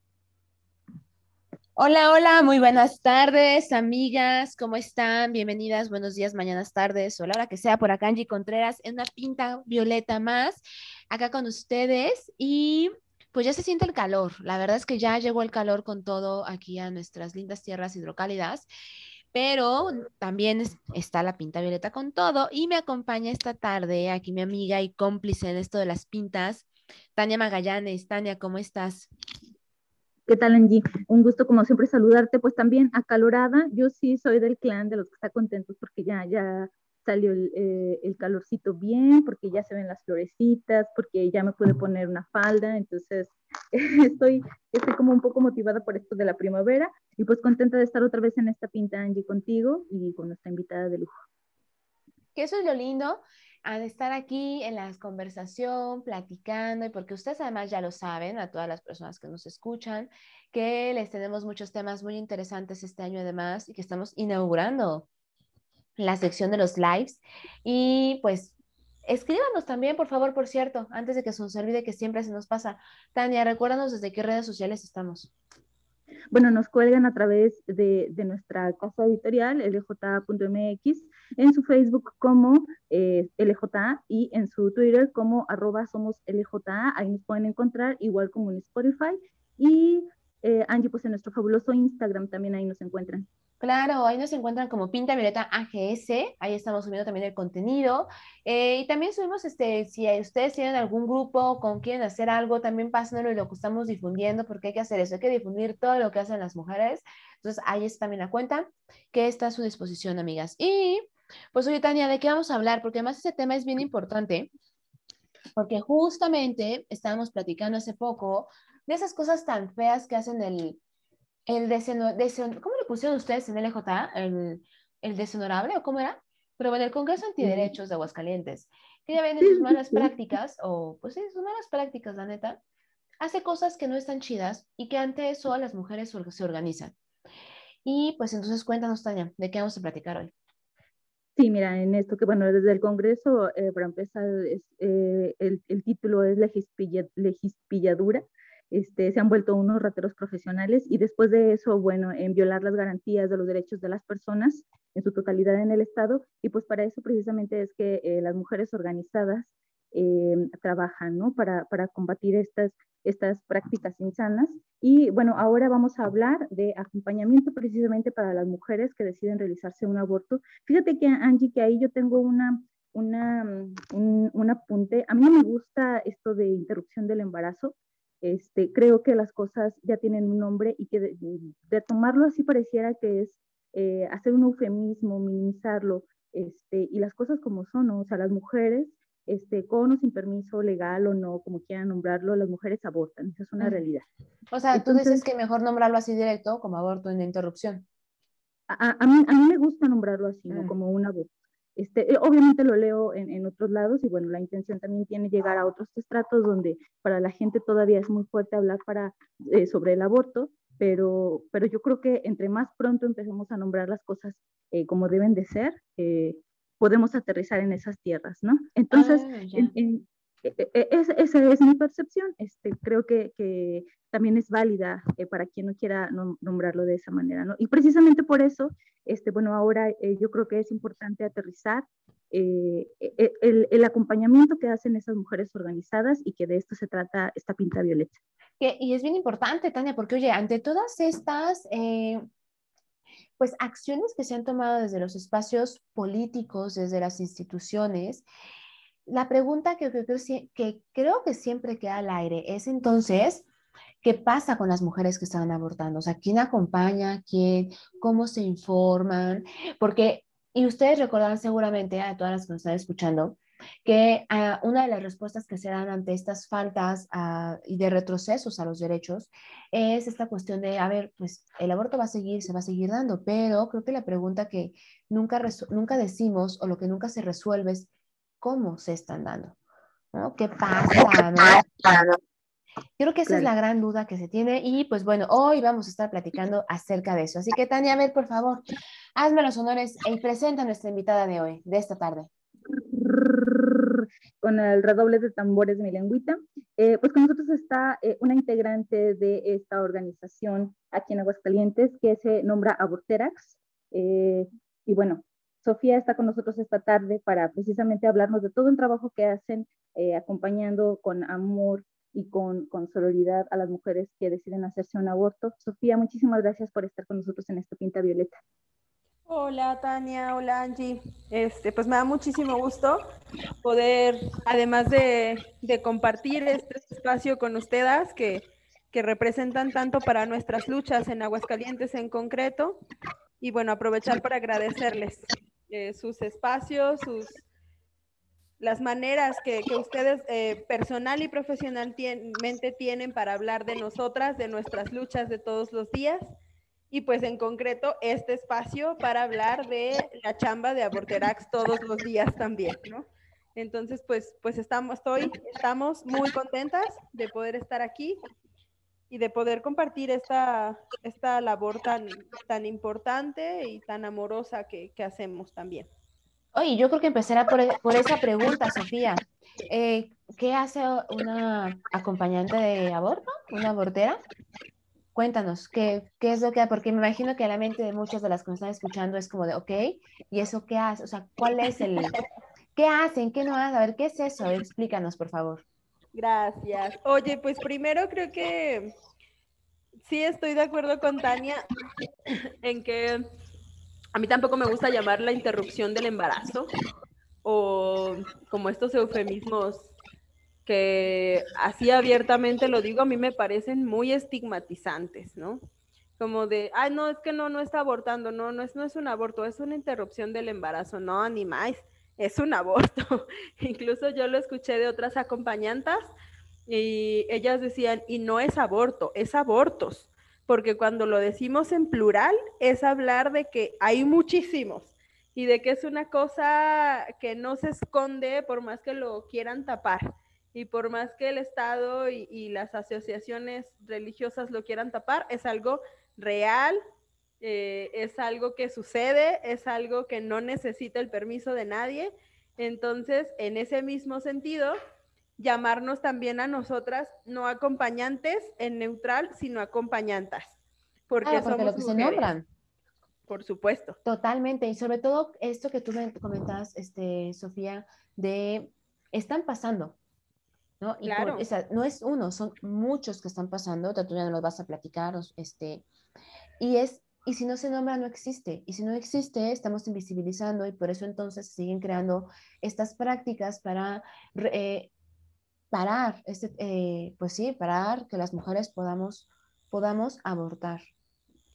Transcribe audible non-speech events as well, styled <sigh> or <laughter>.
Hola, hola, muy buenas tardes, amigas, ¿cómo están? Bienvenidas, buenos días, mañanas, tardes, o la hora que sea, por acá Angie Contreras, en una pinta violeta más, acá con ustedes, y pues ya se siente el calor, la verdad es que ya llegó el calor con todo aquí a nuestras lindas tierras hidrocálidas, pero también está la pinta violeta con todo, y me acompaña esta tarde aquí mi amiga y cómplice en esto de las pintas, Tania Magallanes. Tania, ¿cómo estás? ¿Qué tal, Angie? Un gusto, como siempre, saludarte, pues también acalorada. Yo sí soy del clan de los que están contentos porque ya, ya salió el, eh, el, calorcito bien, porque ya se ven las florecitas, porque ya me pude poner una falda, entonces <laughs> estoy, estoy como un poco motivada por esto de la primavera y pues contenta de estar otra vez en esta pinta, Angie, contigo y con nuestra invitada de lujo. Que eso es lo lindo, de estar aquí en la conversación, platicando, y porque ustedes además ya lo saben, a todas las personas que nos escuchan, que les tenemos muchos temas muy interesantes este año además y que estamos inaugurando la sección de los lives. Y pues escríbanos también, por favor, por cierto, antes de que se nos olvide que siempre se nos pasa. Tania, recuérdanos desde qué redes sociales estamos. Bueno, nos cuelgan a través de, de nuestra casa editorial, lj.mx, en su Facebook como eh, LJA y en su Twitter como arroba somos LJA. Ahí nos pueden encontrar, igual como en Spotify. Y eh, Angie, pues en nuestro fabuloso Instagram también ahí nos encuentran. Claro, ahí nos encuentran como Pinta Violeta AGS, ahí estamos subiendo también el contenido. Eh, y también subimos, este, si ustedes tienen algún grupo con quieren hacer algo, también pásenlo y lo que estamos difundiendo, porque hay que hacer eso, hay que difundir todo lo que hacen las mujeres. Entonces, ahí está también la cuenta, que está a su disposición, amigas. Y, pues, oye, Tania, ¿de qué vamos a hablar? Porque además ese tema es bien importante, porque justamente estábamos platicando hace poco de esas cosas tan feas que hacen el el ¿cómo le pusieron ustedes en el LJ? El, el deshonorable o cómo era? Pero bueno, el Congreso Antiderechos de Aguascalientes, que ya ven sus malas prácticas, o pues sí, sus malas prácticas, la neta, hace cosas que no están chidas y que ante eso las mujeres se organizan. Y pues entonces cuéntanos, Tania, ¿de qué vamos a platicar hoy? Sí, mira, en esto que, bueno, desde el Congreso, eh, para empezar, eh, el, el, título es legispilladura, este, se han vuelto unos rateros profesionales y después de eso, bueno, en violar las garantías de los derechos de las personas en su totalidad en el Estado. Y pues para eso precisamente es que eh, las mujeres organizadas eh, trabajan, ¿no? Para, para combatir estas, estas prácticas insanas. Y bueno, ahora vamos a hablar de acompañamiento precisamente para las mujeres que deciden realizarse un aborto. Fíjate que, Angie, que ahí yo tengo una, una, un, un apunte. A mí me gusta esto de interrupción del embarazo este, creo que las cosas ya tienen un nombre y que de, tomarlo así pareciera que es eh, hacer un eufemismo, minimizarlo, este, y las cosas como son, ¿no? O sea, las mujeres, este, con o sin permiso legal o no, como quieran nombrarlo, las mujeres abortan, esa es una realidad. O sea, tú dices que mejor nombrarlo así directo como aborto en interrupción. A, a, mí, a mí me gusta nombrarlo así, ¿no? Mm. Como un aborto. Este, eh, obviamente lo leo en, en, otros lados y bueno, la intención también tiene llegar a otros estratos donde para la gente todavía es muy fuerte hablar para, eh, sobre el aborto, pero, pero yo creo que entre más pronto empecemos a nombrar las cosas eh, como deben de ser, podemos aterrizar en esas tierras, ¿no? Entonces, ah, en, en, esa es mi percepción, este, creo que, que también es válida eh, para quien no quiera nombrarlo de esa manera, ¿no? Y precisamente por eso, este, bueno, ahora eh, yo creo que es importante aterrizar eh, e, el, el, acompañamiento que hacen esas mujeres organizadas y que de esto se trata esta pinta violeta. y es bien importante, Tania, porque oye, ante todas estas pues acciones que se han tomado desde los espacios políticos, desde las instituciones, la pregunta que, que, creo que siempre queda al aire es entonces, ¿qué pasa con las mujeres que están abortando? O sea, ¿quién acompaña? ¿Quién? ¿Cómo se informan? Porque, y ustedes recordarán seguramente a todas las que nos están escuchando, que uh, una de las respuestas que se dan ante estas faltas uh, y de retrocesos a los derechos es esta cuestión de, a ver, pues el aborto va a seguir, se va a seguir dando, pero creo que la pregunta que nunca, nunca decimos o lo que nunca se resuelve es cómo se están dando, ¿no? ¿Qué pasa? Creo que esa es la gran duda que se tiene y pues bueno, hoy vamos a estar platicando acerca de eso. Así que Tania, a ver, por favor, hazme los honores y presenta a nuestra invitada de hoy, de esta tarde. Con el redoble de tambores de mi lengüita. Eh, pues con nosotros está eh, una integrante de esta organización aquí en Aguascalientes que se nombra Aborterax. Eh, y bueno, Sofía está con nosotros esta tarde para precisamente hablarnos de todo el trabajo que hacen acompañando con amor y con, con sororidad a las mujeres que deciden hacerse un aborto. Sofía, muchísimas gracias por estar con nosotros en esta Pinta Violeta. Hola Tania, hola Angie. Este, pues me da muchísimo gusto poder, además de, de compartir este espacio con ustedes que, que, representan tanto para nuestras luchas en Aguascalientes en concreto, y bueno, aprovechar para agradecerles eh, sus espacios, sus las maneras que, ustedes eh, personal y profesionalmente tienen para hablar de nosotras, de nuestras luchas de todos los días y pues en concreto este espacio para hablar de la chamba de Aborterax todos los días también, ¿no? Entonces, pues, pues estamos, estoy, estamos muy contentas de poder estar aquí y de poder compartir esta, esta labor tan, tan importante y tan amorosa que, que hacemos también. Oye, yo creo que empezará por, por esa pregunta, Sofía. Eh, ¿Qué hace una acompañante de aborto, una abortera? Cuéntanos, ¿qué, ¿qué es lo que Porque me imagino que la mente de muchas de las que me están escuchando es como de, ok, ¿y eso qué hace? O sea, ¿cuál es el... ¿Qué hacen? ¿Qué no hacen? A ver, ¿qué es eso? explícanos, por favor. Gracias. Oye, pues primero creo que sí estoy de acuerdo con Tania en que a mí tampoco me gusta llamar la interrupción del embarazo o como estos eufemismos que así abiertamente lo digo, a mí me parecen muy estigmatizantes, ¿no? Como de, ay, no, es que no, no está abortando, no, no es, no es un aborto, es una interrupción del embarazo, no, ni más, es un aborto. <laughs> Incluso yo lo escuché de otras acompañantas y ellas decían, y no es aborto, es abortos porque cuando lo decimos en plural es hablar de que hay muchísimos y de que es una cosa que no se esconde por más que lo quieran tapar y por más que el Estado y, las asociaciones religiosas lo quieran tapar, es algo real, eh, es algo que sucede, es algo que no necesita el permiso de nadie. Entonces, en ese mismo sentido, llamarnos también a nosotras no acompañantes en neutral, sino acompañantas. Porque, ah, porque lo que se nombran. Por supuesto. Totalmente. Y sobre todo esto que tú me comentabas, este, Sofía, de están pasando. ¿no? Y claro. no es uno, son muchos que están pasando, tú ya no los vas a platicar, este, y es, y si no se nombra, no existe, y si no existe, estamos invisibilizando, y por eso entonces siguen creando estas prácticas para eh, parar, este, eh, pues sí, parar que las mujeres podamos, podamos abortar.